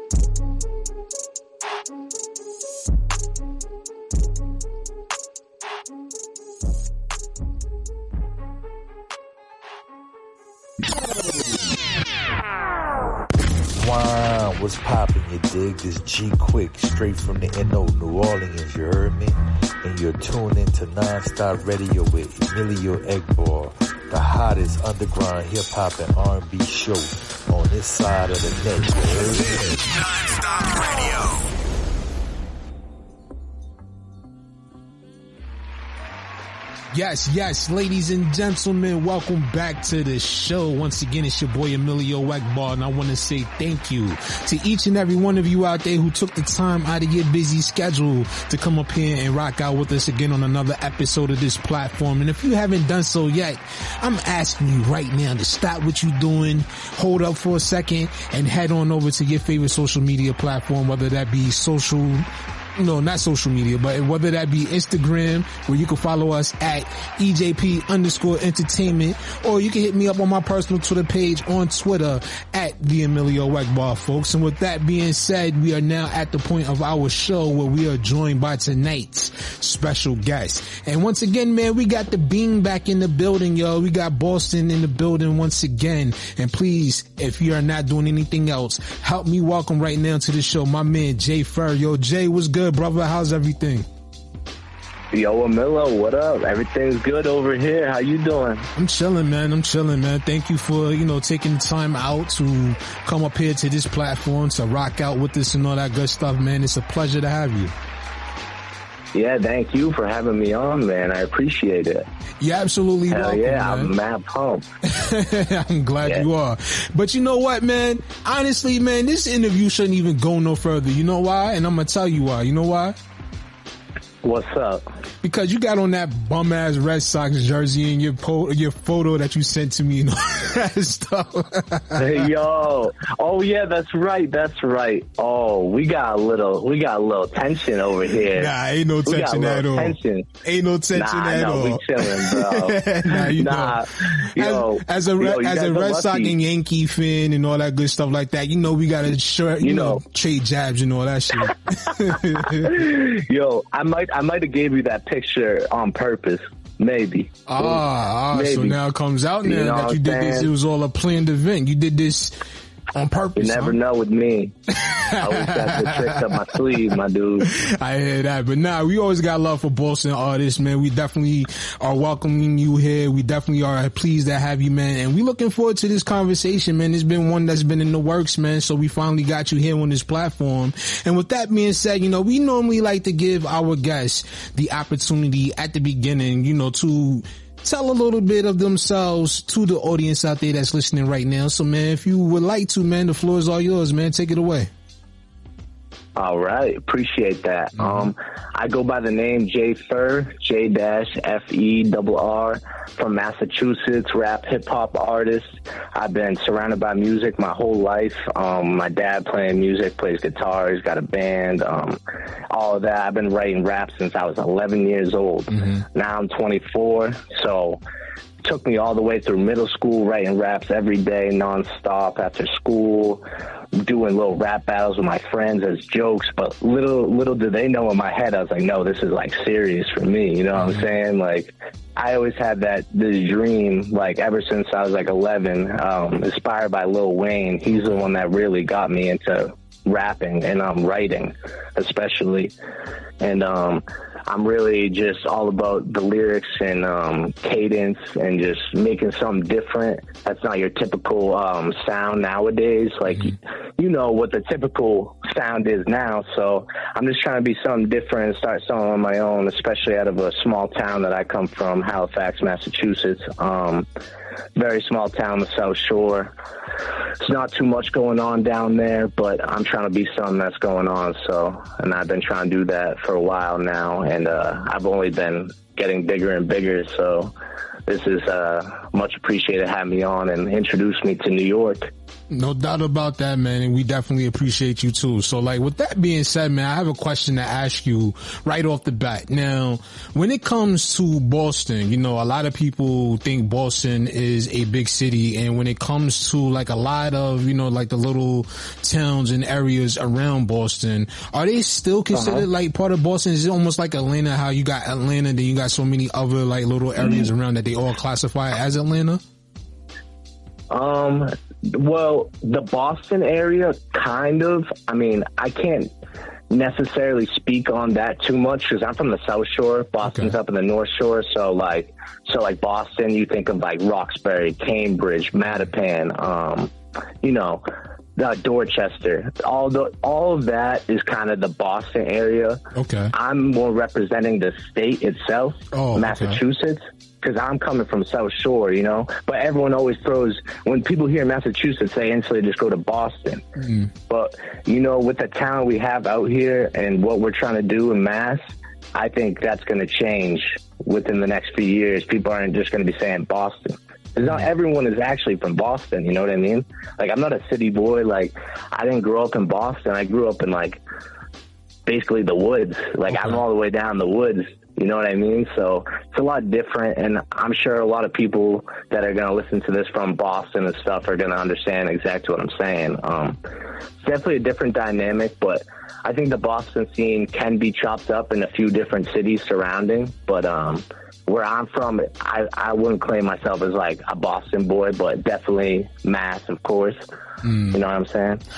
What's poppin', you dig? This G Quick, straight from the NO, New Orleans, you heard me? And you're tuned into Non-Stop Radio with Emilio Egbar, the hottest underground hip-hop and R&B show on this side of the net, you heard me? Non-Stop Radio. Yes, yes, ladies and gentlemen, welcome back to the show. Once again, it's your boy Emilio Egbar, and I want to say thank you to each and every one of you out there who took the time out of your busy schedule to come up here and rock out with us again on another episode of this platform. And if you haven't done so yet, I'm asking you right now to stop what you're doing, hold up for a second, and head on over to your favorite social media platform, whether that be social no, not social media, but whether that be Instagram, where you can follow us at EJP underscore entertainment, or you can hit me up on my personal Twitter page on Twitter at the Emilio Egbar, folks. And with that being said, we are now at the point of our show where we are joined by tonight's special guest. And once again, man, we got the beam back in the building, yo. We got Boston in the building once again. And please, if you are not doing anything else, help me welcome right now to the show my man J-Ferr. Yo, Jay, what's good? Brother? How's everything? Yo, Emilio, what up? Everything's good over here. How you doing? I'm chilling, man. I'm chilling, man. Thank you for, you know, taking the time out to come up here to this platform to rock out with us and all that good stuff, man. It's a pleasure to have you. Yeah, thank you for having me on, man. I appreciate it. Yeah, absolutely. Hell welcome, yeah, man. I'm mad pumped. I'm glad Yeah. you are. But you know what, man? Honestly, man, this interview shouldn't even go no further. You know why? And I'm gonna tell you why. You know why? What's up? Because you got on that bum ass Red Sox jersey and your po- your photo that you sent to me and all that stuff. Hey, yo. Oh yeah, that's right. That's right. Oh, we got a little, we got a little tension over here. Nah, ain't no We got a tension at all. Tension. Ain't no tension nah, at no, all. we chilling, bro. nah, you nah, know. as, as a yo, Red- as a Red Sox and Yankee fan and all that good stuff like that, you know we gotta sure you, know, trade jabs and all that shit. Yo, I might, I might have gave you that picture on purpose. Maybe. Ah, ah, so now it comes out now You know that you did this. It was all a planned event. You did this on purpose. You never huh? know with me. I always got the tricks up my sleeve, my dude. I hear that, but nah, we always got love for Boston artists, man. We definitely are welcoming you here. We definitely are pleased to have you, man. And we looking forward to this conversation, man. It's been one that's been in the works, man. So we finally got you here on this platform. And with that being said, you know, we normally like to give our guests the opportunity at the beginning, you know, to tell a little bit of themselves to the audience out there that's listening right now. So man, if you would like to, man, the floor is all yours, man. Take it away. All right, appreciate that. Mm-hmm. Um, I go by the name J-Ferr, J dash F E double R, from Massachusetts, rap hip hop artist. I've been surrounded by music my whole life. Um, my dad playing music, plays guitar, he's got a band, um, all of that. I've been writing rap since I was 11 years old. Now I'm 24, so took me all the way through middle school writing raps every day nonstop after school doing little rap battles with my friends as jokes but little little did they know in my head I was like no this is like serious for me you know what I'm saying? Like I always had that this dream like ever since I was like 11 um inspired by Lil Wayne he's the one that really got me into rapping and I'm um writing especially and um I'm really just all about the lyrics and um, cadence and just making something different. That's not your typical um, sound nowadays. Like you know what the typical sound is now. So I'm just trying to be something different and start something on my own, especially out of a small town that I come from, Halifax, Massachusetts. Um, very small town, the South Shore. It's not too much going on down there, but I'm trying to be something that's going on. So, and I've been trying to do that for a while now, and uh, I've only been getting bigger and bigger. So, this is uh, much appreciated having me on and introduce me to New York. No doubt about that, man. And we definitely appreciate you too. So like with that being said, man, I have a question to ask you right off the bat. Now, when it comes to Boston, you know, a lot of people think Boston is a big city. And when it comes to like a lot of, you know, like the little towns and areas around Boston, are they still considered uh-huh. like part of Boston? Is it almost like Atlanta, how you got Atlanta, then you got so many other like little areas mm-hmm. around that they all classify as Atlanta? Um, well, the Boston area, kind of. I mean, I can't necessarily speak on that too much because I'm from the South Shore. Boston's okay. up in the North Shore, so like, so like Boston, you think of like Roxbury, Cambridge, Mattapan, um, you know, uh, Dorchester. All the all of that is kind of the Boston area. Okay. I'm more representing the state itself, oh, Massachusetts. Okay because I'm coming from South Shore, you know. But everyone always throws when people hear Massachusetts, they instantly just go to Boston. Mm. But you know, with the talent we have out here and what we're trying to do in Mass, I think that's going to change within the next few years. People aren't just going to be saying Boston. Because not everyone is actually from Boston. You know what I mean? Like I'm not a city boy. Like I didn't grow up in Boston. I grew up in like basically the woods. Like okay. I'm all the way down the woods you know what I mean? So it's a lot different, and I'm sure a lot of people that are going to listen to this from Boston and stuff are going to understand exactly what I'm saying. Um, it's definitely a different dynamic, but I think the Boston scene can be chopped up in a few different cities surrounding. But um, where I'm from, I, I wouldn't claim myself as like a Boston boy, but definitely Mass, of course. Mm. You know what I'm saying?